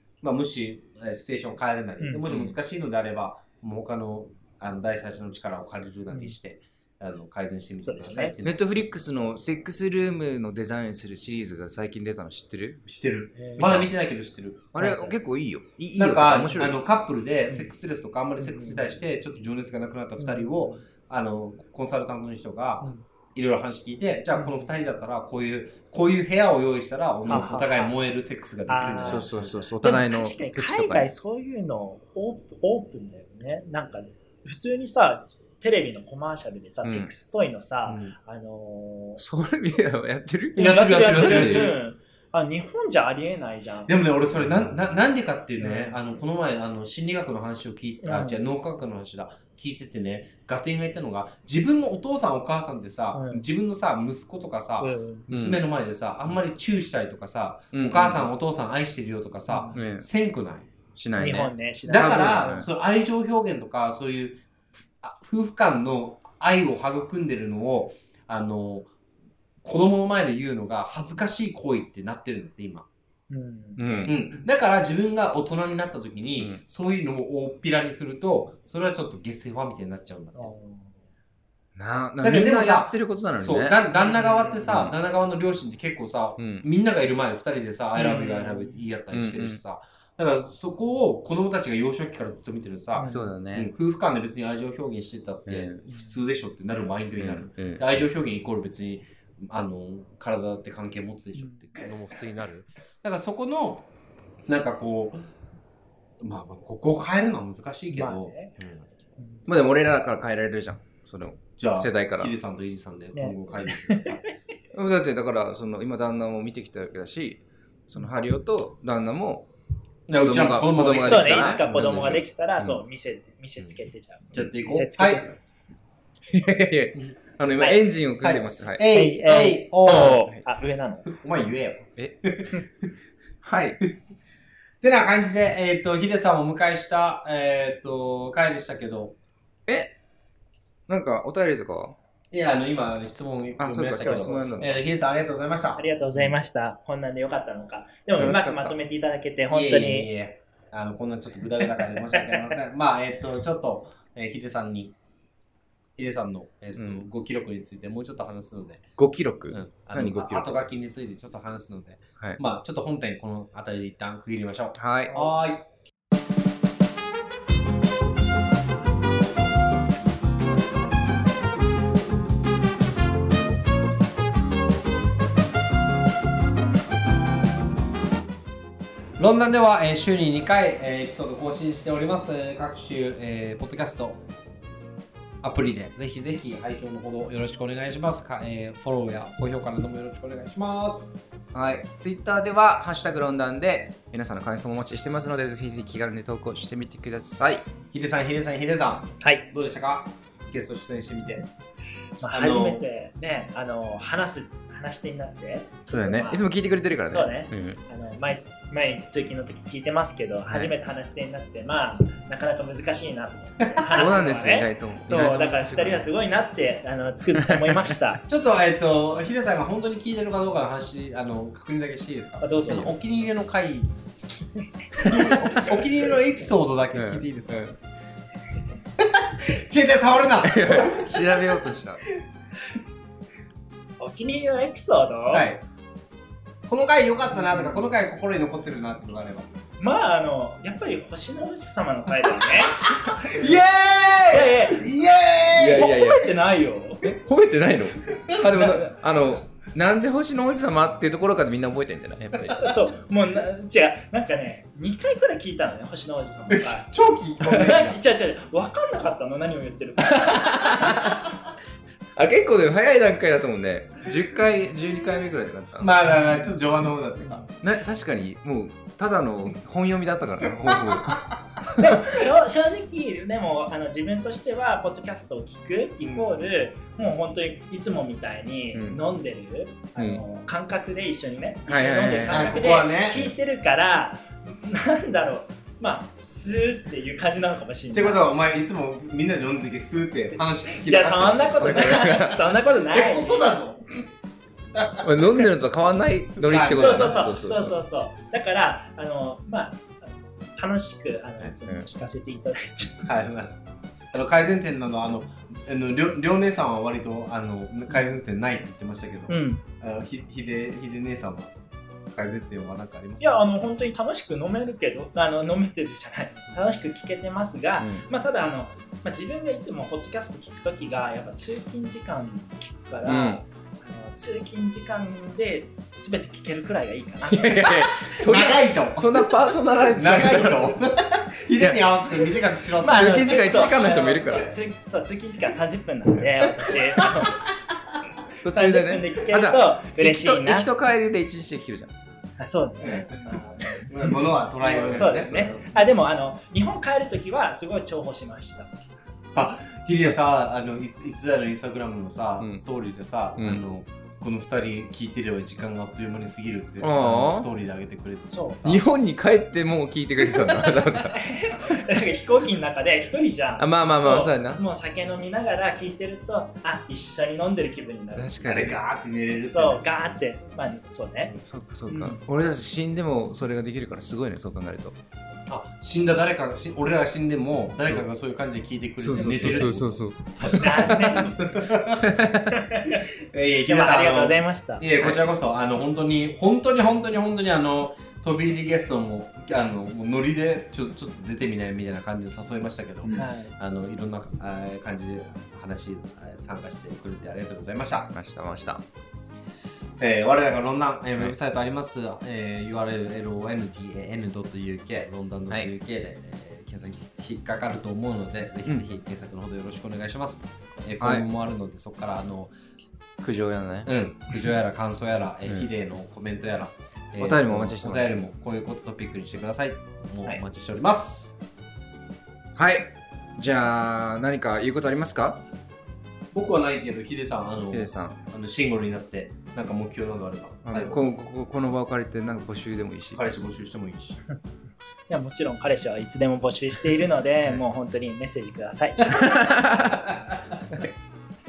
まあ、もし、えーステーション変えるなり、うんでもし難しいのであれば、もう他の、あの、第三者の力を借りるなりして、あの、改善してみてくださいっていうのネを。ットフリックスのセックスルームのデザインするシリーズが最近出たの知ってるしてる。えーまだ見てないけど知ってる。あれ何それ結構いいよ。いいいいなよんとかか面白あいのよ。カップルでセックスレスとかあんまりセックスに対してちょっと情熱がなくなった2人を、あのコンサルタントの人がうんいろいろ話聞いて、じゃあこの2人だったらこういうこういう部屋を用意したらおははお互い燃えるセックスができるんじゃないそうそうそうそう。おでも互いの確かに口と海か外そういうのオープオープンだよね。なんか普通にさ、テレビのコマーシャルでさ、うんセックストイのさ、うんあのーそれ見ればやってるいややってるやってるやってるうんあ、日本じゃありえないじゃん。でもね、俺それな、な、なんでかっていうね、うんあの、この前、あの、心理学の話を聞いて、うあ、んじゃ脳科学の話だ、聞いててね、ガテンが言ったのが、自分のお父さんお母さんってさ、うん自分のさ、息子とかさ、うん娘の前でさ、あんまりチューしたりとかさ、うんお母さんお父さん愛してるよとかさ、ねせんくないしない日ね本。ね、しなだかいそうだら、ねその愛情表現とか、そういうふあ夫婦間の愛を育んでるのを、あの、子供の前で言うのが恥ずかしい行為ってなってるんだって、今。うんうんう。ん。だから自分が大人になった時に、うんそういうのを大っぴらにすると、それはちょっと下世話みたいになっちゃうんだって。だなけなどみでんもなさやってることなのにそう、ね。だ旦那側ってさ、うん旦那側の両親って結構さ、うん。みんながいる前で2人でさ、I love you, うん I love you って言い合ったりしてるしさ、だからそこを子供たちが幼少期からずっと見てるさ、そうだうんね。夫婦間で別に愛情表現してたってう普通でしょってなるマインドになる、うんうんで愛情表現イコール別にあの体だって関係持つでしょっていうのも普通になるだからそこのなんかこうまあまあここを変えるのは難しいけど、まあねうんまあでも俺らから変えられるじゃん。そのじゃあ世代からヒ。デさんとイリさんでね今後変えてください、だってだからその今旦那も見てきたわけだし、そのハリオと旦那もじゃあうちらも子供ができそうたね、らいつか子供ができたら、うんそう、見せ、見せつけてじゃん。じゃあやっていこ見せつうけはて。いいやいやいやあの今はいエンジンを組んでます。はい。えいえいおーおーあ、上なのお前言えよはい。てな感じで、えっ、と、ヒデさんをお迎えした、えっ、と、回でしたけど、なんかお便りとかはいや、あの、今、質問を読みまあそうかしたけど、そうか質問なんえー、ヒデさん、ありがとうございましたあ。りがとうございました。こんなんでよかったのか。でも、う楽しかまったくまとめていただけて、本当いえいえいに。えあの、こんなちょっとグダグダ感で申し訳ありません。まあ、えっ、と、ちょっと、えーヒデさんに、ヒデさんの、えっ、と、うんご記録についてもうちょっと話すので、ご記録うん。あの何ご記録後書きについてちょっと話すので、はい。まあ、ちょっと本編この辺りで一旦区切りましょはい。う。はーい。ロンダンでは、えー週に2回、えーエピソード更新しております。えー各種、えーポッドキャスト、アプリで、ぜひぜひ、拝聴のほどよろしくお願いします。かえーフォローや高評価などもよろしくお願いします。はい、ツイッターでは「ハッシュタグ論談」で皆さんの感想もお待ちしてますのでぜひぜひ気軽に投稿してみてくださいヒデさん、ヒデさん、ヒデさん、はい。どうでしたか今日ゲスト出演してみて。まあ、あの初めてね、あの、話す、話し手になって。そうだよねいつも聞いてくれてるからねそうねんあの毎日毎日通勤の時聞いてますけど、初めて話し手になって、まあ、なかなか難しいなと思って。そう話すのはねなんですよ、意外とそう、だから2人はすいごいなって、あの、つくづく思いました。ちょっと、えっと、ヒデさんが本当に聞いてるかどうかの話、あの、確認だけしていいですかあどうぞお気に入りの回、 お気に入りのエピソードだけ聞いていいですか、 携帯触るな調べようと したお気に入りのエピソード、はい。この回良かったなとか、この回心に残ってるなってのがあれば。まあ、あの、やっぱり星の王子様の回だよね。イエいやいや、ーイイエーイいやいやいや覚えてないよ。褒めてないの あでもなあのなんで星の王子様っていうところからみんな覚えてんじゃないやっぱりそう、もうな、違う、なんかね、2回くらい聞いたのね、星の王子様の回。超聞い込んでるなんか違う違う、分かんなかったの、何を言ってるか。あ結構ね早い段階だと思うね10回12回目ぐらいだっ た、まあまあまあ、ちょっと序盤の方だったか。な確かにもうただの本読みだったからねほぼ でも、正正直、でもあの、自分としては、ポッドキャストを聞くイコール、もう本当にいつもみたいにうん飲んでる、あの感覚で一緒にね、一は緒いにはいはい飲んでる感覚ではいここはね聞いてるから、なんだろう、まあ、スーっていう感じなのかもしっれなてい。ことは、お前いつもみんなで飲んでる時スーって話聞きいや、そんなことなないい。そんなことない。ことだぞ。まあ飲んでるのと変わんないノリってことそうだそうなそうそうそうそうだからあのまあ楽しくあのいつも聞かせていただいてまはいありがとうす、ございます。あの改善点などあのあのりょりょう姉さんは割とあの改善点ないって言ってましたけど、うん、あのひひでひで姉さんは改善点は何かありますいやあの本当に楽しく飲めるけどあの飲めてるじゃない楽しく聞けてますが、うまあ、ただあの、まあ、自分がいつもポッドキャスト聞くときがやっぱ通勤時間に聞くから、うんあの通勤時間で全て聞けるくらいがいいかなんいやいやいやそんな長いとそんなパーソナライズされた長いと ひでに合わせて短くしろって、ああの通勤時間1そう時間の人もいるからあのそう通そう通勤時間30分なんで私あの途中で30分ねで聞けあるじと嬉しい行なきと帰りで1日で聞けるじゃんあそうだね。ものはトライをそうですね。あでもあの日本帰るときはすごい重宝しました。ヒデさあのいついつだのインスタグラムのさ、うんストーリーでさ、うんあのこの二人聞いてれば時間があっという間に過ぎるってあああのストーリーで上げてくれててさそう日本に帰ってもう聞いてくれてたんだわざわざなんか飛行機の中で一人じ ゃあん。まあまあまあそうそうやなもう酒飲みながら聞いてるとあ一緒に飲んでる気分になる。確あかれにガーって寝れるってねそうガーってまあそうね。そっかそっか、うん俺たち死んでもそれができるからすごいねそう考えるとあ死んだ誰かがし俺らが死んでも誰かがそういう感じで聞いてくれて寝てるってことそう確かに。いやいやでもありがとうございいました。いやこちらこそあの本当に本当に本当に本当にあの飛び入りゲストもあのもうノリでちょちょっと出てみないみたいな感じで誘いましたけど、はい。あのいろんなあー感じで話あー参加してくれてありがとうございました。ましたましたえー、我らがロンダン、えーはウいェブサイトあります、えー、URL londn.uk ロンダン .uk で、はいえー検索引っかかると思うので、ぜひうんぜひ検索のほどよろしくお願いします。えーフはォいームもあるので、そこからあの、苦情やねうん、苦情やら感想やら、えうんー、比例のコメントやら、えーお便りもお待ちしておます便りもこういうことトピックにしてください。もうおはい待ちしております。はいじゃあ何か言うことありますか僕はないけど、ヒデさん、あのヒ、デさんあのシングルになって、なんか目標などあれば、あ最の後ここここの場を借りてなんか募集でもいいし彼氏募集してもいい し。いやもちろん彼氏はいつでも募集しているので、もう本当にメッセージください。